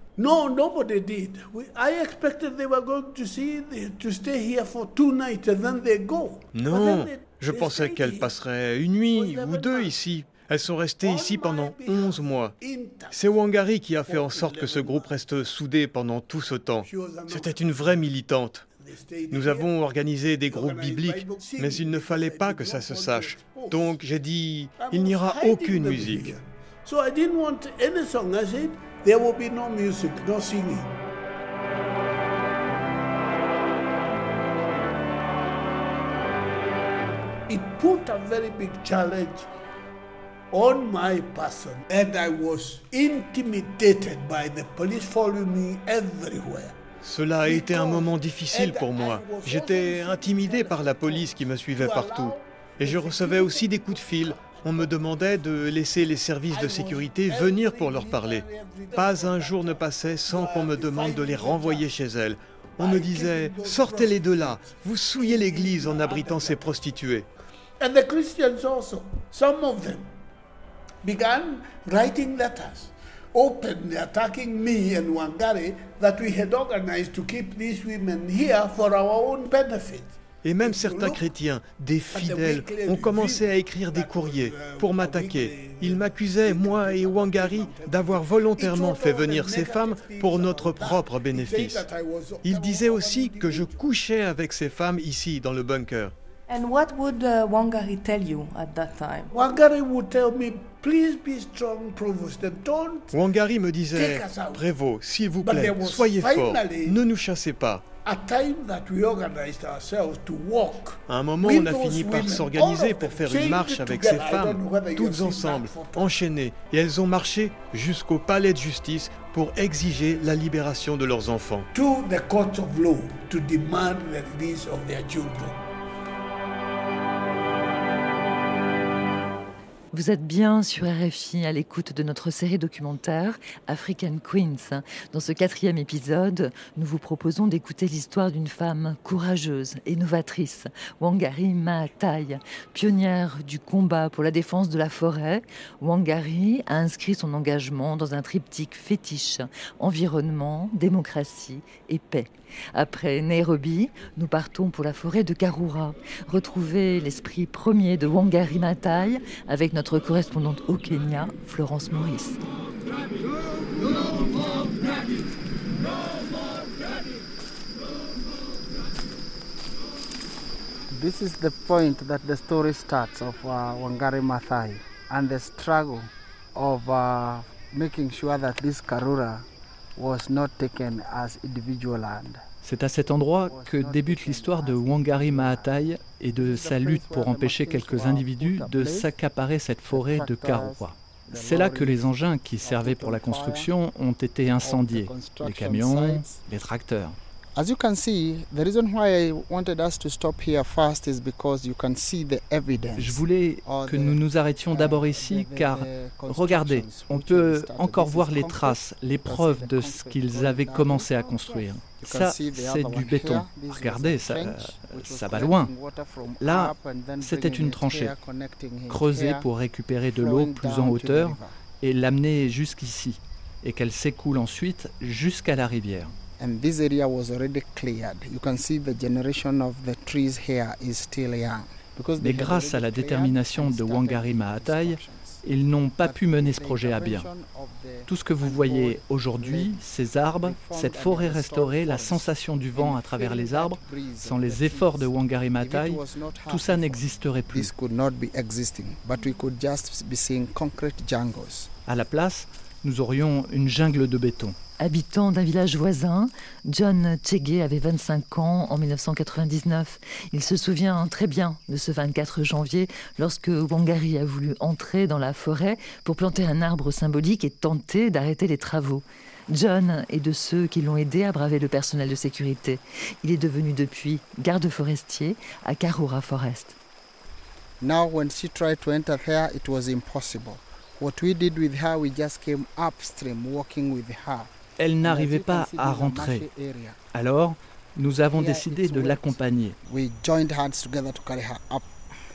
No, nobody did. I expected they were going to see to stay here for two nights and then they go. Non, je pensais qu'elles passeraient une nuit ou deux ici. Elles sont restées ici pendant 11 mois. C'est Wangari qui a fait en sorte que ce groupe reste soudé pendant tout ce temps. C'était une vraie militante. Nous avons organisé des groupes bibliques, mais il ne fallait pas que ça se sache. Donc j'ai dit, il n'y aura aucune musique. It put a very big challenge on my person, and I was intimidated by the police following me everywhere. Cela a été un moment difficile pour moi. J'étais intimidé par la police qui me suivait partout. Et je recevais aussi des coups de fil on me demandait de laisser les services de sécurité venir pour leur parler. Pas un jour ne passait sans qu'on me demande de les renvoyer chez elles. On me disait Sortez-les de là, vous souillez l'église en abritant ces prostituées. And the Christians also, some of them, began writing letters openly attacking me and Wangari that we had organized to keep these women here for our own benefit. Et même certains chrétiens, des fidèles, ont commencé à écrire des courriers pour m'attaquer. Ils m'accusaient, moi et Wangari, d'avoir volontairement fait venir ces femmes pour notre propre bénéfice. Ils disaient aussi que je couchais avec ces femmes ici, dans le bunker. And what would uh, Wangari tell you at that time? Wangari would tell me, please be strong, Provost, don't Wangari me disait, Prévost, s'il vous plaît, soyez fort, ne nous chassez pas. À un moment, on a fini par s'organiser pour faire une marche avec ces femmes, toutes ensemble, enchaînées, et elles ont marché jusqu'au palais de justice pour exiger la libération de leurs enfants. To the court of law to demand the release of their children. Vous êtes bien sur RFI à l'écoute de notre série documentaire African Queens. Dans ce quatrième épisode, nous vous proposons d'écouter l'histoire d'une femme courageuse et novatrice, Wangari Maathai, pionnière du combat pour la défense de la forêt. Wangari a inscrit son engagement dans un triptyque fétiche environnement, démocratie et paix. Après Nairobi, nous partons pour la forêt de Karura, retrouver l'esprit premier de Wangari Maathai avec notre correspondante au Kenya, Florence Maurice. This is the point that the story starts of uh, Wangari Maathai and the struggle of uh, making sure that this Karura C'est à cet endroit que débute l'histoire de Wangari Maathai et de sa lutte pour empêcher quelques individus de s'accaparer cette forêt de Karura. C'est là que les engins qui servaient pour la construction ont été incendiés, les camions, les tracteurs. As you can see, the reason why I wanted us to stop here first is because you can see the evidence. Je voulais que nous nous arrêtions d'abord ici car regardez, on peut encore voir les traces, les preuves de ce qu'ils avaient commencé à construire. Ça, c'est du béton. Regardez, ça, ça va loin. Là, c'était une tranchée, creusée pour récupérer de l'eau plus en hauteur et l'amener jusqu'ici, et qu'elle s'écoule ensuite jusqu'à la rivière. And this area was already cleared. You can see the generation of the trees here is still young. Mais grâce à la détermination de Wangari Maathai, ils n'ont pas pu mener ce projet à bien. Tout ce que vous voyez aujourd'hui, ces arbres, cette forêt restaurée, la sensation du vent à travers les arbres, sans les efforts de Wangari Maathai, tout ça n'existerait plus. À la place, nous aurions une jungle de béton. Habitant d'un village voisin, John Chege avait 25 ans en 1999. Il se souvient très bien de ce 24 janvier lorsque Wangari a voulu entrer dans la forêt pour planter un arbre symbolique et tenter d'arrêter les travaux. John est de ceux qui l'ont aidé à braver le personnel de sécurité. Il est devenu depuis garde forestier à Karura Forest. Now when she tried to enter there it was impossible. What we did with her we just came upstream walking with her. Elle n'arrivait pas à rentrer. Alors, nous avons décidé de l'accompagner.